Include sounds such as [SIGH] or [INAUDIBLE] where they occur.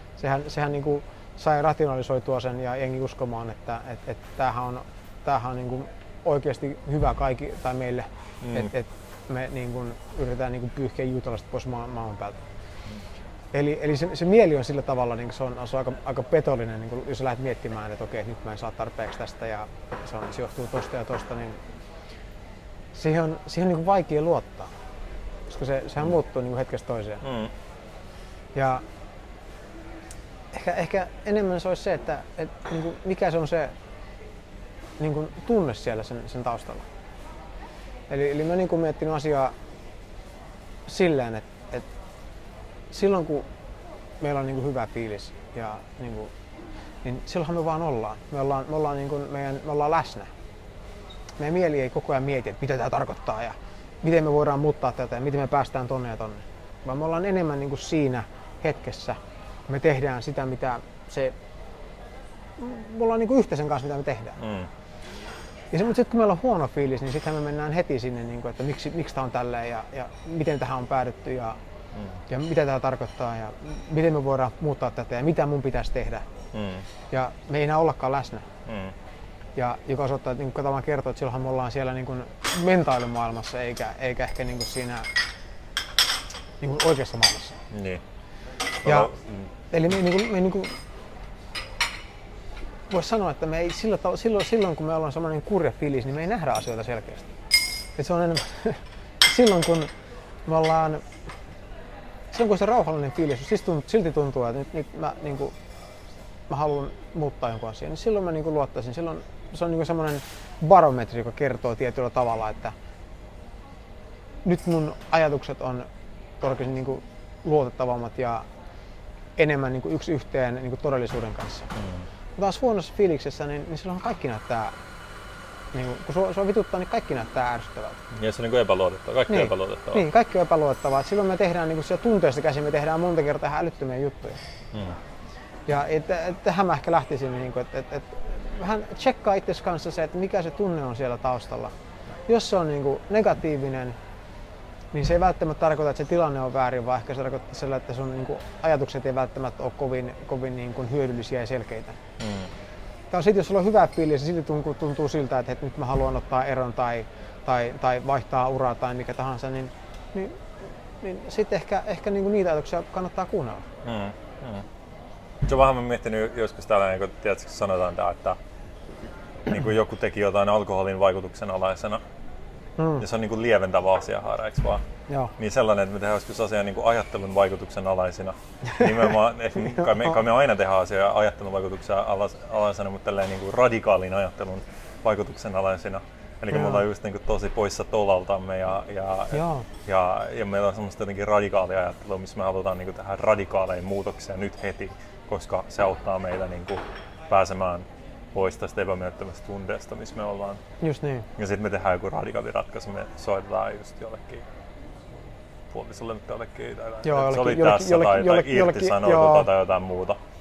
sehän, sehän niin kuin, sai rationalisoitua sen ja jengi uskomaan, että et, et tämähän on, tämähän on niin kuin oikeasti hyvä kaikki tai meille, mm. että et me niin kuin yritetään niin kuin pyyhkiä juutalaiset pois maan, maan päältä. Eli, eli se, se, mieli on sillä tavalla, niin se on, se on aika, aika petollinen, niin jos lähdet miettimään, että okei, nyt mä en saa tarpeeksi tästä ja se, on, se johtuu tosta ja tosta, niin siihen on, siihen on niin vaikea luottaa, koska se, sehän mm. muuttuu niin hetkestä toiseen. Mm. Ja ehkä, ehkä enemmän se olisi se, että, että niin kuin, mikä se on se niin kuin, tunne siellä sen, sen taustalla. Eli, eli mä niin kuin miettinyt asiaa silleen, että silloin kun meillä on niin kuin hyvä fiilis ja niin kuin, niin silloinhan me vaan ollaan. Me ollaan, me ollaan, niin kuin, meidän, me ollaan läsnä. Meidän mieli ei koko ajan mieti, että mitä tämä tarkoittaa ja miten me voidaan muuttaa tätä ja miten me päästään tonne ja tonne. Vaan me ollaan enemmän niin kuin siinä hetkessä me tehdään sitä, mitä se... Me ollaan niin yhteisen kanssa, mitä me tehdään. Mm. Ja mutta sitten kun meillä on huono fiilis, niin sitten me mennään heti sinne, niin kuin, että miksi, miksi tämä on tälleen ja, ja miten tähän on päädytty ja, mm. ja mitä tämä tarkoittaa ja miten me voidaan muuttaa tätä ja mitä mun pitäisi tehdä. Mm. Ja me ei enää ollakaan läsnä. Mm. Ja joka osoittaa, että niin kuin tavallaan kertoo, että silloinhan me ollaan siellä niin kuin mentailumaailmassa eikä, eikä ehkä niin kuin siinä niin kuin oikeassa maailmassa. Niin. Ja, mm. Eli me, niin kuin, me niin kuin, voisi sanoa, että me ei sillä silloin, silloin kun me ollaan semmoinen kurja fiilis, niin me ei nähdä asioita selkeästi. Et se on enemmän, [LAUGHS] silloin kun me ollaan, silloin kun se rauhallinen fiilis, siis tuntuu, silti tuntuu, että nyt, nyt mä, niin kuin, mä haluan muuttaa jonkun asian, niin silloin mä niin kuin luottaisin. Silloin se on niin semmoinen barometri, joka kertoo tietyllä tavalla, että nyt mun ajatukset on todellakin niin kuin luotettavammat ja enemmän niin kuin yksi yhteen niin kuin todellisuuden kanssa. Mm. Mutta taas huonossa fiiliksessä, niin, niin silloin kaikki näyttää, niin kun sua, sua vituttaa, niin kaikki näyttää ärsyttävältä. Ja se on niin epäluotettavaa, kaikki niin. on epäluotettavaa. Niin, kaikki on epäluotettavaa. Silloin me tehdään niin kuin tunteesta käsin, me tehdään monta kertaa älyttömiä juttuja. Mm. Ja et, et, tähän mä ehkä lähtisin, niin kuin, että et, et, vähän tsekkaa itse kanssa se, että mikä se tunne on siellä taustalla. Jos se on niin kuin negatiivinen, niin se ei välttämättä tarkoita, että se tilanne on väärin, vaan ehkä se tarkoittaa sillä, että sun niin kuin, ajatukset ei välttämättä ole kovin, kovin niin kuin, hyödyllisiä ja selkeitä. Mm. Tai sitten jos sulla on hyvä fiilis, niin silti tuntuu, tuntuu siltä, että, että nyt mä haluan ottaa eron tai, tai, tai vaihtaa uraa tai mikä tahansa, niin, niin, niin sitten ehkä, ehkä niin kuin niitä ajatuksia kannattaa kuunnella. Mm. Mm. Se on vähän miettinyt joskus tällainen, kun tiedätkö, sanotaan tämä, että niin kuin joku teki jotain alkoholin vaikutuksen alaisena, mm. ja se on niin kuin lieventävä asiahaara, eikö vaan? Joo. Niin sellainen, että me tehdään joskus asiaa niin kuin ajattelun vaikutuksen alaisina. [LAUGHS] Nimenomaan, että kai me, kai me aina tehdään asiaa ajattelun vaikutuksen alaisena, mutta niin kuin radikaalin ajattelun vaikutuksen alaisina. Eli me ollaan just niin kuin tosi poissa tolaltamme ja, ja, ja, ja, meillä on semmoista jotenkin radikaalia ajattelua, missä me halutaan niin kuin tehdä radikaaleja muutoksia nyt heti, koska se auttaa meitä niin kuin pääsemään pois tästä epämiellyttävästä tunteesta, missä me ollaan. Just niin. Ja sitten me tehdään joku radikaali ratkaisu, me soitetaan just jollekin puolisolle tai jollekin, tai Joo, jollekin, se oli jollekin, tässä jollekin, tai, jollekin, tai irtisanoudutaan tai jotain muuta.